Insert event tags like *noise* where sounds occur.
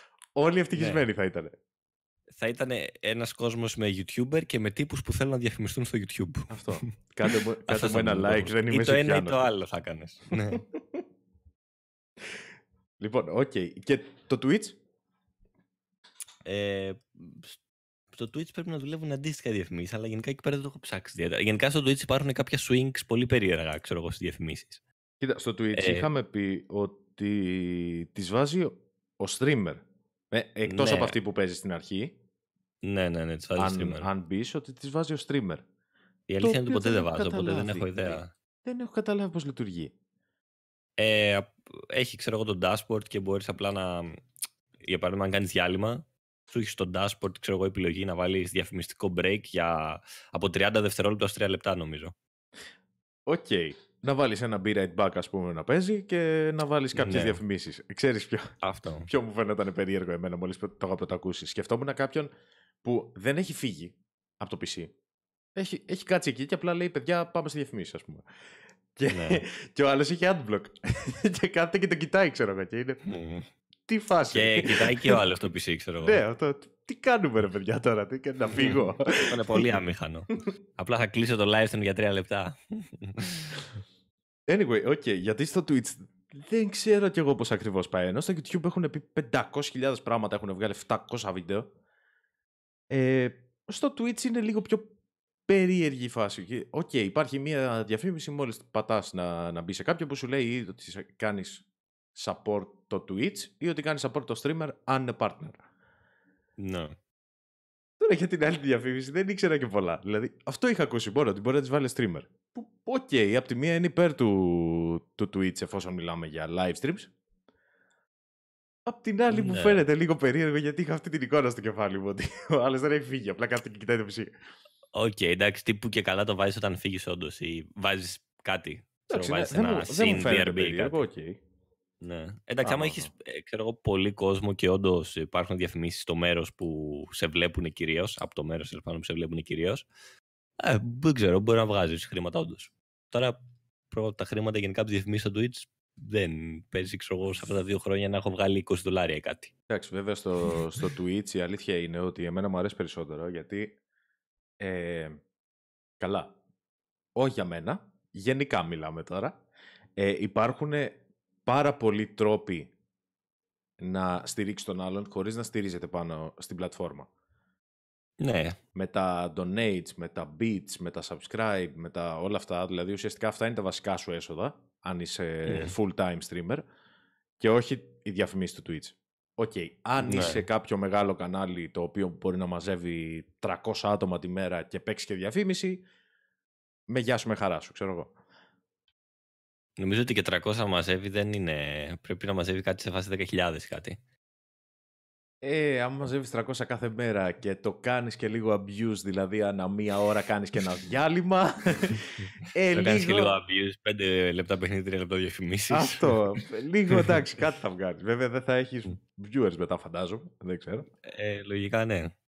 Όλοι ευτυχισμένοι θα ήταν. θα ήταν ένας κόσμος με YouTuber και με τύπους που θέλουν να διαφημιστούν στο YouTube. Αυτό. Κάντε μου, *laughs* κάντε Αυτός μου θα ένα ήταν ο like, τρόπος. δεν είμαι Ή το ένα ή Σουκιάνος. το άλλο θα κάνεις. ναι. *laughs* Λοιπόν, οκ. Και το Twitch. Ε, στο Twitch πρέπει να δουλεύουν αντίστοιχα διαφημίσεις, αλλά γενικά εκεί πέρα δεν το έχω ψάξει ιδιαίτερα. Γενικά στο Twitch υπάρχουν κάποια swings πολύ περίεργα, ξέρω εγώ, στις διαφημίσεις. Κοίτα, στο Twitch Ε. είχαμε πει ότι τις βάζει ο, ο streamer. Ε, εκτός Ναι. από αυτή που παίζει στην αρχή, Ναι, ναι, ναι, τις βάζει αν, streamer. αν μπεις ότι τις βάζει ο streamer. Η αλήθεια είναι οποίο ότι ποτέ δεν δεν έχω βάζω, οπότε δεν καταλάβει. έχω ιδέα. Δεν έχω καταλάβει πώς λειτουργεί. Ε, έχει, ξέρω εγώ, το dashboard και μπορείς απλά να. Για παράδειγμα, αν κάνεις διάλειμμα, σου έχει στο dashboard, ξέρω εγώ, επιλογή να βάλεις διαφημιστικό break για από 30 δευτερόλεπτα ως 3 λεπτά, νομίζω. Οκ. Να βάλεις ένα be right back, ας πούμε, να παίζει και να βάλεις κάποιες Ναι. διαφημίσεις. Ξέρεις ποιο, Αυτό. *laughs* ποιο μου φαίνονταν περίεργο εμένα μόλις το είχα πρωτακούσει. Σκεφτόμουν κάποιον που δεν έχει φύγει από το PC. Έχει, έχει κάτσει εκεί και απλά λέει: Παιδιά, πάμε στη διαφημίση, ας πούμε. Και, Ναι. *laughs* και ο άλλος έχει adblock. *laughs* και κάθεται και το κοιτάει, ξέρω εγώ. Και είναι. Τι φάση. Και κοιτάει και ο άλλος το PC, ξέρω εγώ. ναι, αυτό. Τι κάνουμε, ρε παιδιά, τώρα, τι, και να φύγω. Ήταν πολύ αμήχανο. Απλά θα κλείσω το live stream για τρία λεπτά. Anyway, okay, γιατί στο Twitch δεν ξέρω κι εγώ πώς ακριβώς πάει. Ενώ στο YouTube έχουν πει 500.000 πράγματα, έχουν βγάλει 700 βίντεο. Ε, στο Twitch είναι λίγο πιο περίεργη η φάση. Και, Οκ, υπάρχει μια διαφήμιση μόλις πατάς να, να μπει σε κάποιο που σου λέει ή ότι σε- κάνεις support το Twitch ή ότι κάνεις support το streamer αν είναι partner. Ναι. Τώρα για την άλλη τη διαφήμιση δεν ήξερα και πολλά. Δηλαδή, αυτό είχα ακούσει μόνο, ότι μπορεί να τη βάλει streamer. Που, οκ, απ' τη μία είναι υπέρ του, του Twitch εφόσον μιλάμε για live streams. Απ' την άλλη μου Ναι. φαίνεται λίγο περίεργο γιατί είχα αυτή την εικόνα στο κεφάλι μου ότι ο άλλος δεν έχει φύγει, απλά κάθεται και κοιτάει το PC. Οκ, εντάξει, τύπου και καλά το βάζεις όταν φύγεις όντως ή βάζεις κάτι. Ξέρω, Εντάξει, ναι, βάζεις δεν, ένα μου, δεν μου scene φαίνεται BRB περίεργο, κάτι. Οκ. Ναι. Εντάξει, άμα Α. έχει ξέρω εγώ, πολύ κόσμο και όντως υπάρχουν διαφημίσεις στο μέρος που σε βλέπουν κυρίως, από το μέρος που σε βλέπουν κυρίως, ε, δεν ξέρω, μπορεί να βγάζεις χρήματα όντως. Τώρα προ- τα χρήματα γενικά από τις διαφημίσεις στο Twitch δεν παίζει, ξέρω εγώ, σε αυτά τα δύο χρόνια να έχω βγάλει 20 δολάρια ή κάτι. Εντάξει, βέβαια στο, στο Twitch η αλήθεια είναι ότι εμένα μου αρέσει περισσότερο γιατί ε, καλά, όχι για μένα, γενικά μιλάμε τώρα, ε, υπάρχουν πάρα πολλοί τρόποι να στηρίξει τον άλλον χωρίς να στηρίζεται πάνω στην πλατφόρμα. Ναι, Με τα donates, με τα beats, με τα subscribe, με τα όλα αυτά, δηλαδή ουσιαστικά αυτά είναι τα βασικά σου έσοδα, αν είσαι Μμμ. full-time streamer και όχι η διαφημίση του Twitch. Οκ, αν Ναι. είσαι κάποιο μεγάλο κανάλι το οποίο μπορεί να μαζεύει 300 άτομα τη μέρα και παίξει και διαφήμιση, με γεια σου με χαρά σου, ξέρω εγώ. Νομίζω ότι και 300 μαζεύει δεν είναι. Πρέπει να μαζεύει κάτι σε φάση 10.000 κάτι. Ε, αν μαζεύεις 300 κάθε μέρα και το κάνεις και λίγο abuse, δηλαδή ανά μία ώρα κάνεις και ένα *laughs* διάλειμμα, ε, Το κάνεις και λίγο... λίγο abuse, 5 λεπτά παιχνίδι, 3 λεπτά διαφημίσεις. Αυτό. λίγο εντάξει, *laughs* κάτι θα βγάλεις. Βέβαια δεν θα έχεις viewers μετά, φαντάζομαι. Δεν ξέρω. Ε, λογικά ναι.